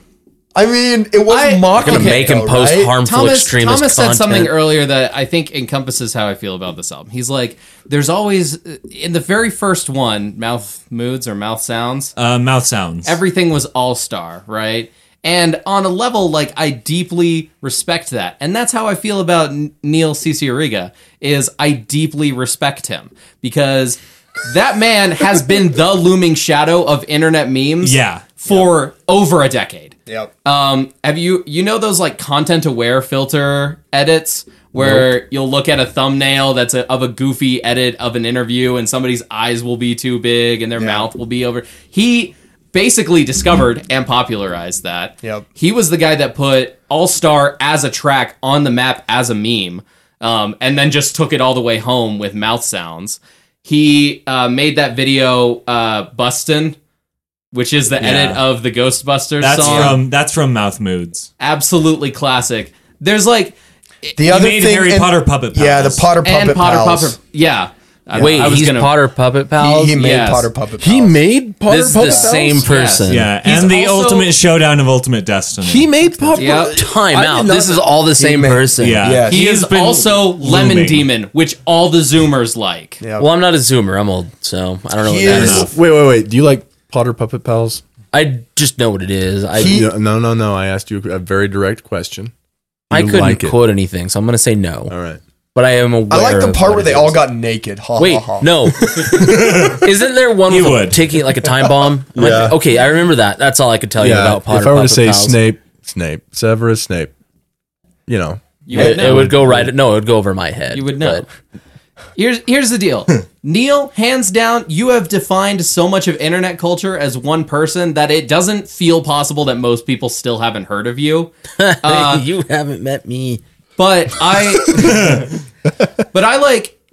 I mean, it was I- mocking. gonna Okay, make him though, post right? harmful Thomas, extremist Thomas said content. something earlier that I think encompasses how I feel about this album. He's like, there's always, in the very first one, mouth moods or mouth sounds, Uh, mouth sounds. everything was all star, right? And on a level, like I deeply respect that, and that's how I feel about N- Neil Cicierega. Is I deeply respect him because That man has been the looming shadow of internet memes Yeah. for over a decade. Yep. Um, have you you know those like content aware filter edits where you'll look at a thumbnail that's a, of a goofy edit of an interview and somebody's eyes will be too big and their mouth will be over. He basically discovered and popularized that. Yep. He was the guy that put All Star as a track on the map as a meme, um, and then just took it all the way home with mouth sounds. He uh, made that video uh, Bustin', which is the edit Yeah. of the Ghostbusters That's song from that's from Mouth Moods. absolutely classic. There's like The other made thing, Harry and- Potter puppet Yeah, the pals. Potter puppet and Potter pals. Pupper. Yeah. I- Wait, I was he's gonna, Potter Puppet Pals. He, he made Yes. Potter puppet. He Pals. made Potter This is the Puppet Pals? same person. Yeah, He's and the also- ultimate showdown of ultimate destiny. He made Potter. Yeah. Time I did out. not This know- is all the same made- person. yeah, Yeah. He, has is been also Lemon looming. Demon, which all the Zoomers like. Yeah. Well, I'm not a zoomer. I'm old, so I don't know what He that is- is. Wait, wait, wait. Do you like Potter Puppet Pals? I just know what it is. I He- No, no, no, no. I asked you a very direct question. I you couldn't like it. quote anything, so I'm gonna say no. All right. But I am aware. I like the of part what where it they all is. got naked. Ha, Wait, ha, ha. no. Isn't there one You with a would. ticking like a time bomb? I'm like, Yeah. okay, I remember that. That's all I could tell you Yeah. about Potter. if I were to Puppet say Pals. Snape, Snape, Severus Snape, you know, You would it, know. it would go right. No, it would go over my head. You would know. but- Here's here's the deal. Neil, hands down, you have defined so much of internet culture as one person that it doesn't feel possible that most people still haven't heard of you. you haven't met me. But I but I like